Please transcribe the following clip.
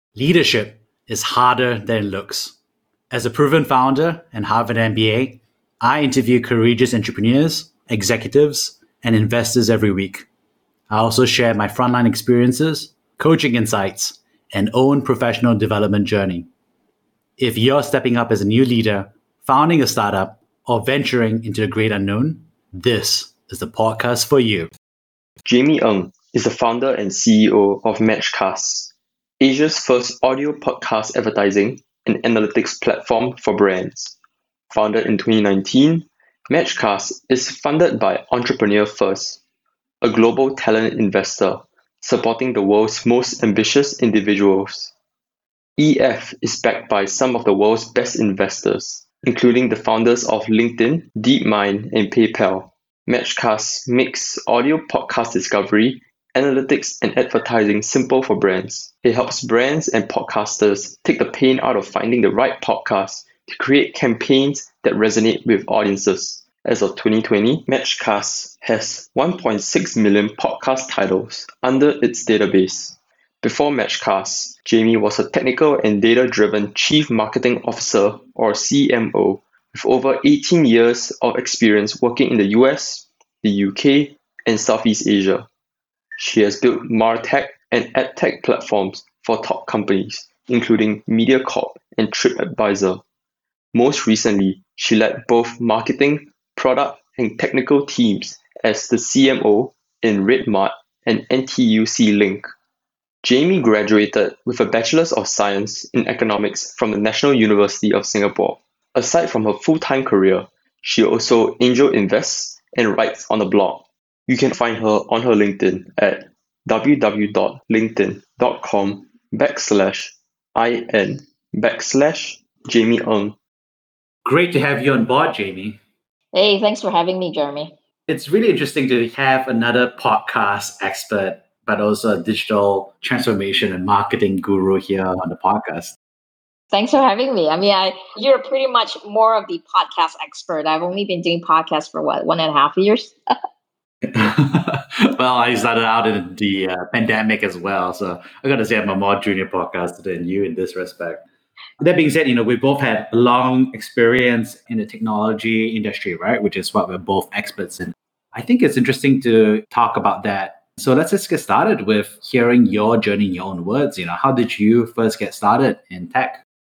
Leadership is harder than it looks. As a proven founder and Harvard MBA, I interview courageous entrepreneurs, executives, and investors every week. I also share my frontline experiences, coaching insights, and own professional development journey. If you're stepping up as a new leader, founding a startup, or venturing into the great unknown, this is the podcast for you. Jamie Ng is the founder and CEO of Matchcast, Asia's first audio podcast advertising and analytics platform for brands. Founded in 2019, Matchcast is funded by Entrepreneur First, a global talent investor supporting the world's most ambitious individuals. EF is backed by some of the world's best investors, including the founders of LinkedIn, DeepMind, and PayPal. Matchcast makes audio podcast discovery, analytics, and advertising simple for brands. It helps brands and podcasters take the pain out of finding the right podcast to create campaigns that resonate with audiences. As of 2020, Matchcast has 1.6 million podcast titles under its database. Before Matchcast, Jamie was a technical and data driven Chief Marketing Officer or CMO with over 18 years of experience working in the US, the UK, and Southeast Asia. She has built MarTech and EdTech platforms for top companies, including MediaCorp and TripAdvisor. Most recently, she led both marketing, product, and technical teams as the CMO in RedMart and NTUC Link. Jamie graduated with a Bachelor's of Science in Economics from the National University of Singapore. Aside from her full-time career, she also angel invests and writes on a blog. You can find her on her LinkedIn at www.linkedin.com backslash in backslash Jamie Ng. Great to have you on board, Jamie. Hey, thanks for having me, Jeremy. It's really interesting to have another podcast expert but also a digital transformation and marketing guru here on the podcast. Thanks for having me. I mean, I, you're pretty much more of the podcast expert. I've only been doing podcasts for what, one and a half years? well, I started out in the uh, pandemic as well. So I got to say I'm a more junior podcaster than you in this respect. That being said, you know, we both had long experience in the technology industry, right? Which is what we're both experts in. I think it's interesting to talk about that so let's just get started with hearing your journey in your own words. You know, how did you first get started in tech?